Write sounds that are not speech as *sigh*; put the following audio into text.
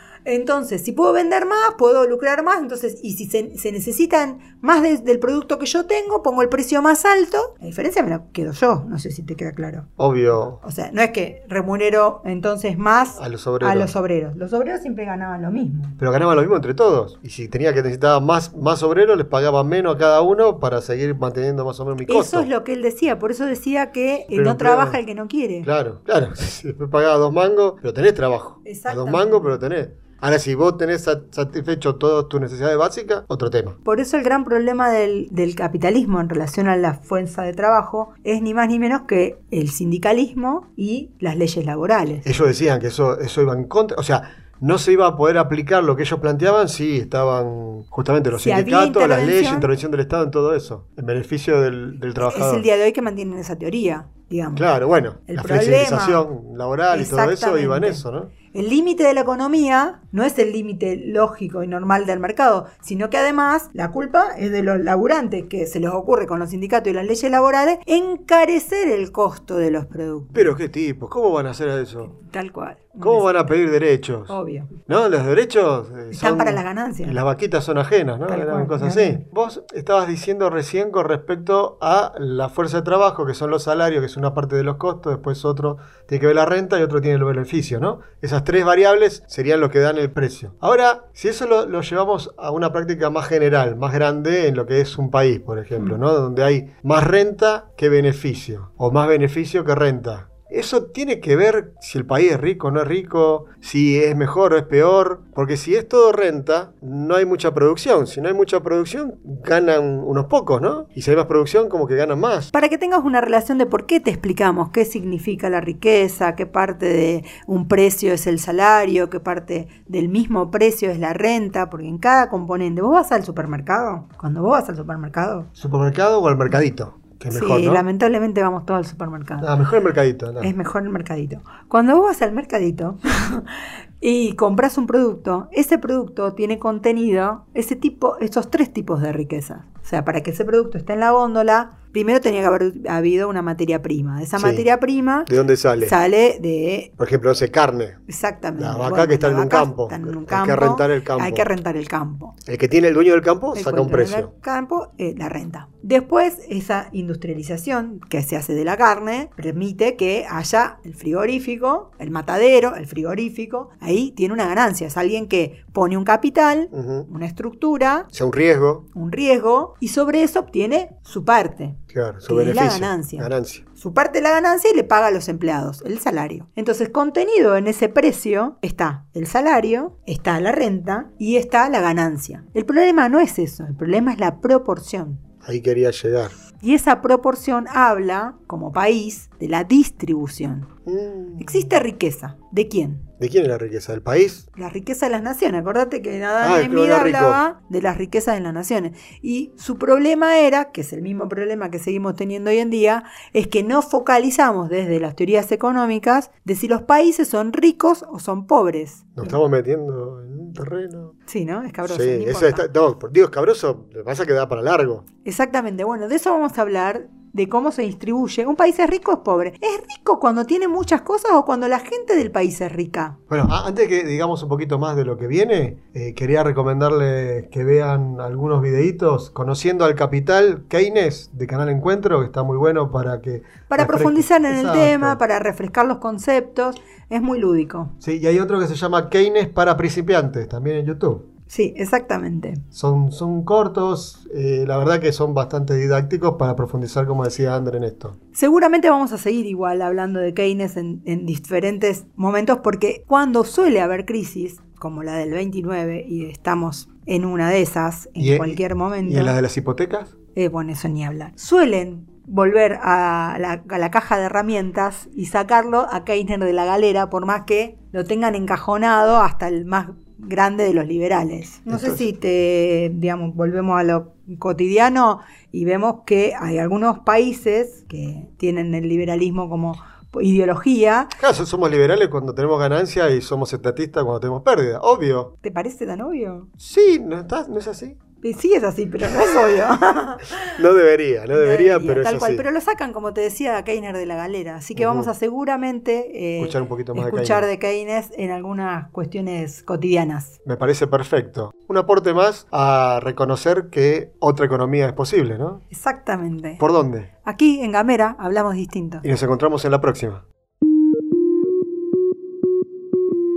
Entonces, si puedo vender más, puedo lucrar más. Entonces, y si se, se necesitan más de- del producto que yo tengo, pongo el precio más alto. La diferencia me la quedo yo. No sé si te queda claro. Obvio. O sea, no es que remunero entonces más A los a obreros. los obreros. Los obreros siempre ganaban lo mismo. Pero ganaban lo mismo entre todos. Y si tenía que necesitaba más, más obreros, les pagaba menos a cada uno para seguir manteniendo más o menos mi costo. Eso es lo que él decía. Por eso decía que eh, Pero no empleo- trabaja el que no quiere. Claro, claro. *laughs* Si me pagaba dos mangos, pero tenés trabajo. A dos Exactamente. mangos, pero tenés. Ahora, si vos tenés sa- satisfecho todas tus necesidades básicas, otro tema. Por eso el gran problema del, del capitalismo en relación a la fuerza de trabajo es ni más ni menos que el sindicalismo y las leyes laborales. Ellos decían que eso, eso iba en contra. O sea, no se iba a poder aplicar lo que ellos planteaban si estaban justamente los Si había sindicatos, las leyes, intervención. intervención del Estado en todo eso. En beneficio del, del Es trabajador. el día de hoy que mantienen esa teoría, digamos. Claro, bueno, El la problema. flexibilización laboral y todo eso iba en Exactamente. eso, ¿no? El límite de la economía no es el límite lógico y normal del mercado, sino que además la culpa es de los laburantes, que se les ocurre con los sindicatos y las leyes laborales encarecer el costo de los productos. Pero qué tipos, ¿cómo van a hacer eso? Tal cual. ¿Cómo van a pedir derechos? Obvio. ¿No? Los derechos eh, Están son- para las ganancias. Y las vaquitas son ajenas, ¿no? Tal Eran cual, cosas claro. así. Vos estabas diciendo recién con respecto a la fuerza de trabajo, que son los salarios, que es una parte de los costos, después otro tiene que ver la renta y otro tiene el beneficio, ¿no? Esas tres variables serían lo que dan el precio. Ahora, si eso lo, lo llevamos a una práctica más general, más grande en lo que es un Mm. país, por ejemplo, ¿no? Donde hay más renta que beneficio, o más beneficio que renta. Eso tiene que ver si el país es rico o no es rico, si es mejor o es peor, porque si es todo renta, no hay mucha producción. Si no hay mucha producción, ganan unos pocos, ¿no? Y si hay más producción, como que ganan más. Para que tengas una relación de por qué te explicamos qué significa la riqueza, qué parte de un precio es el salario, qué parte del mismo precio es la renta, porque en cada componente, vos vas al supermercado, cuando vos vas al supermercado, ¿Supermercado o al mercadito? Que es mejor, sí, ¿no? lamentablemente vamos todos al supermercado. Ah, mejor el mercadito. no. Es mejor el mercadito. Cuando vos vas al mercadito *laughs* y compras un producto, ese producto tiene contenido, ese tipo, esos tres tipos de riqueza. O sea, para que ese producto esté en la góndola, primero tenía que haber habido una materia prima. De esa Sí. materia prima ¿De dónde sale? sale de Por ejemplo, hace carne. exactamente La vaca bueno, que está la en un vaca campo. está en un Hay que campo, rentar el campo. Hay que rentar el campo. El que tiene el dueño del campo El saca un control precio. del campo, eh, la renta. Después, esa industrialización que se hace de la carne permite que haya el frigorífico, el matadero, el frigorífico. Ahí tiene una ganancia. Es alguien que pone un capital, Ujú. una estructura, O sea, un riesgo, un riesgo, y sobre eso obtiene su parte. claro, su Que es la beneficio. ganancia. Ganancia. Su parte de la ganancia y le paga a los empleados, el salario. Entonces, contenido en ese precio está el salario, está la renta y está la ganancia. El problema no es eso, el problema es la proporción. Ahí quería llegar. Y esa proporción habla, como país, de la distribución. Mm. Existe riqueza. ¿De quién? ¿De quién es la riqueza? ¿Del país? La riqueza de las naciones. Acordate que Adán Ah, el en cloro vida rico. hablaba de las riquezas de las naciones. Y su problema era, que es el mismo problema que seguimos teniendo hoy en día, es que no focalizamos desde las teorías económicas de si los países son ricos o son pobres. Nos estamos metiendo en un terreno. Sí, ¿no? Es cabroso. sí, no eso importa. está, no, por Dios, cabroso, lo que pasa es que da para largo. Exactamente, bueno, de eso vamos a hablar, de cómo se distribuye. ¿Un país es rico o es pobre? ¿Es rico cuando tiene muchas cosas o cuando la gente del país es rica? Bueno, a- antes que digamos un poquito más de lo que viene, eh, quería recomendarles que vean algunos videitos conociendo al capital Keynes de Canal Encuentro, que está muy bueno para que... Para refresque- profundizar en Exacto. el tema, para refrescar los conceptos, es muy lúdico. Sí, y hay otro que se llama Keynes para principiantes, también en YouTube. Sí, exactamente. Son, son cortos, eh, la verdad que son bastante didácticos para profundizar, como decía André, en esto. Seguramente vamos a seguir igual hablando de Keynes en, en diferentes momentos porque cuando suele haber crisis, como la del 29, y estamos en una de esas en Y- e cualquier momento. ¿Y en las de las hipotecas? Eh, bueno, eso ni hablar. Suelen volver a la, a la caja de herramientas y sacarlo a Keiner de la galera, por más que lo tengan encajonado hasta el más grande de los liberales. No sé Entonces- si te, digamos, volvemos a lo cotidiano y vemos que hay algunos países que tienen el liberalismo como ideología. Claro, so- somos liberales cuando tenemos ganancia y somos estatistas cuando tenemos pérdida, obvio. ¿Te parece tan obvio? Sí, ¿no, está- no es así? Eh, Sí es así, pero no *laughs* es obvio. No debería, no debería, pero es *laughs* tal cual. así. Pero eh, lo sacan, como te decía, a Keiner de la galera. Así que vamos Ujú. a seguramente eh, Escuchar un poquito más de escuchar Keynes. de Keynes en algunas cuestiones cotidianas. Me parece perfecto. Un aporte más a reconocer que otra economía es posible, ¿no? Exactamente. ¿Por dónde? Aquí en Gamera hablamos distinto. Y nos encontramos en la próxima.